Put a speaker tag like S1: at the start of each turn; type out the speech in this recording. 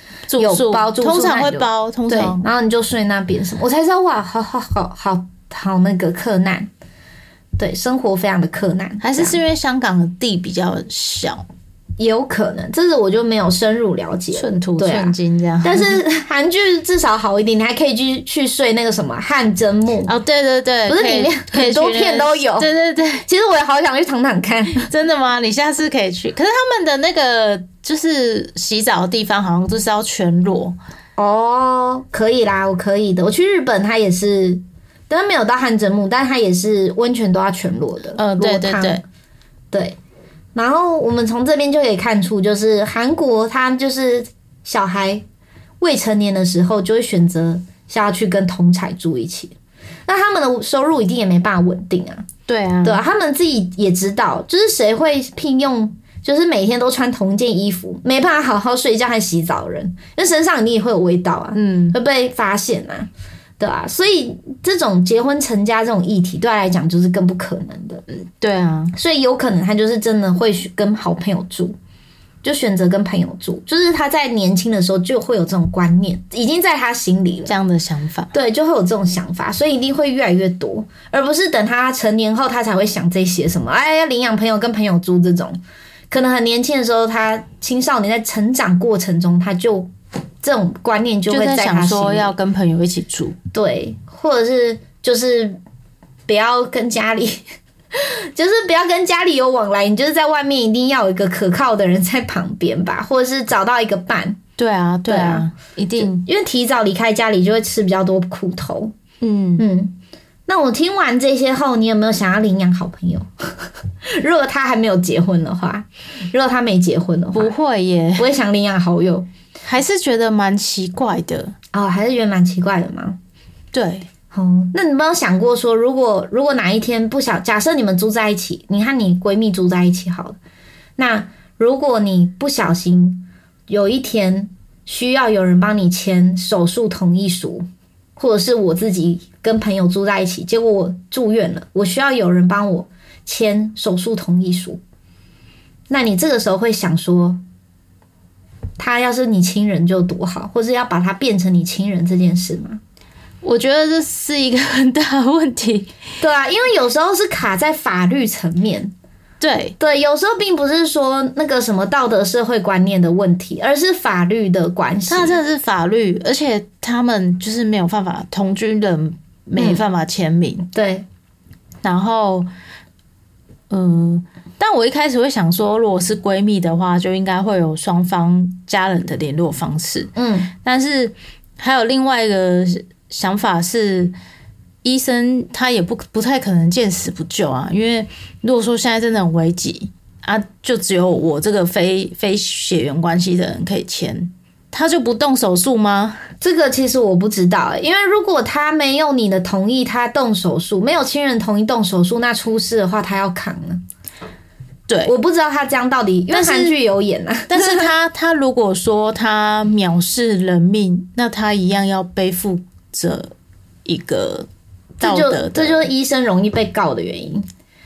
S1: 住
S2: 有
S1: 宿
S2: 包住宿
S1: 通常
S2: 那
S1: 会
S2: 就
S1: 包，通
S2: 对
S1: 常，
S2: 然后你就睡那边什么，我才知道哇，好好好好好那个克难，对，生活非常的克难，
S1: 还
S2: 这
S1: 是
S2: 样
S1: 是因为香港的地比较小，
S2: 也有可能，这是我就没有深入了解了，
S1: 寸土
S2: 对啊
S1: 寸。金这样。
S2: 但是韩剧至少好一点，你还可以去去睡那个什么汗蒸木。
S1: 哦，对对对，
S2: 不是
S1: 可以
S2: 里面
S1: 可以
S2: 很多
S1: 去那
S2: 片都有
S1: 对对对，
S2: 其实我也好想去躺躺看，
S1: 真的吗？你下次可以去。可是他们的那个就是洗澡的地方，好像就是要全裸。
S2: 哦，可以啦，我可以的。我去日本，它也是，但是没有到汗蒸木，但它也是温泉都要全裸的，
S1: 嗯、对
S2: 裸
S1: 对
S2: 汤
S1: 对，
S2: 对，然后我们从这边就可以看出，就是韩国他就是小孩未成年的时候就会选择想要去跟同才住一起，那他们的收入一定也没办法稳定啊，
S1: 对啊，
S2: 对啊，他们自己也知道，就是谁会聘用。就是每天都穿同一件衣服，没办法好好睡觉和洗澡的人，那身上你也会有味道啊。
S1: 嗯，
S2: 会被发现啊，对啊，所以这种结婚成家这种议题对他来讲就是更不可能的，
S1: 对啊，
S2: 所以有可能他就是真的会选跟好朋友住，就选择跟朋友住，就是他在年轻的时候就会有这种观念，已经在他心里了。
S1: 这样的想法。
S2: 对，就会有这种想法，所以一定会越来越多，而不是等他成年后他才会想这些什么，哎，要领养朋友跟朋友住这种。可能很年轻的时候，他青少年在成长过程中，他就这种观念就
S1: 就
S2: 会
S1: 在
S2: 他
S1: 想
S2: 心
S1: 说
S2: 里
S1: 要跟朋友一起住，
S2: 对，或者是就是不要跟家里， 就是不要跟家里有往来，你就是在外面一定要有一个可靠的人在旁边吧，或者是找到一个伴，
S1: 对啊，对
S2: 对
S1: 啊
S2: 啊，
S1: 一定，
S2: 因为提早离开家里就会吃比较多苦头。
S1: 嗯，
S2: 嗯，那我听完这些后，你有没有想要领养好朋友？ 如果他还没有结婚的话，如果他没结婚的话，
S1: 不会耶，
S2: 我也想领养好友
S1: 还是觉得蛮奇怪的，
S2: 哦，还是觉得蛮奇怪的嘛。
S1: 对，
S2: 哦，那你有没有想过说，如果如果哪一天不小，假设你们住在一起，你和你闺蜜住在一起好了，那如果你不小心有一天需要有人帮你签手术同意书，或者是我自己跟朋友住在一起，结果我住院了，我需要有人帮我签手术同意书，那你这个时候会想说，他要是你亲人就多好，或是要把他变成你亲人这件事吗？
S1: 我觉得这是一个很大的问题，
S2: 对啊，因为有时候是卡在法律层面，
S1: 对，
S2: 对，有时候并不是说那个什么道德社会观念的问题，而是法律的关系。
S1: 那真的是法律，而且他们就是没有办法同居人没办法签名，
S2: 对，
S1: 然后，嗯，但我一开始会想说，如果是闺蜜的话，就应该会有双方家人的联络方式。
S2: 嗯，
S1: 但是还有另外一个想法是，医生他也不不太可能见死不救啊，因为如果说现在真的很危急啊，就只有我这个非非血缘关系的人可以签，他就不动手术 吗？
S2: 这个其实我不知道、因为如果他没有你的同意，他动手术，没有亲人同意动手术，那出事的话他要扛了。
S1: 对，
S2: 我不知道他这样到底，因为
S1: 但是
S2: 韩剧有演啊。
S1: 但是他他如果说他藐视人命，那他一样要背负着一个
S2: 这
S1: 道
S2: 就
S1: 德的
S2: 这就是医生容易被告的原因，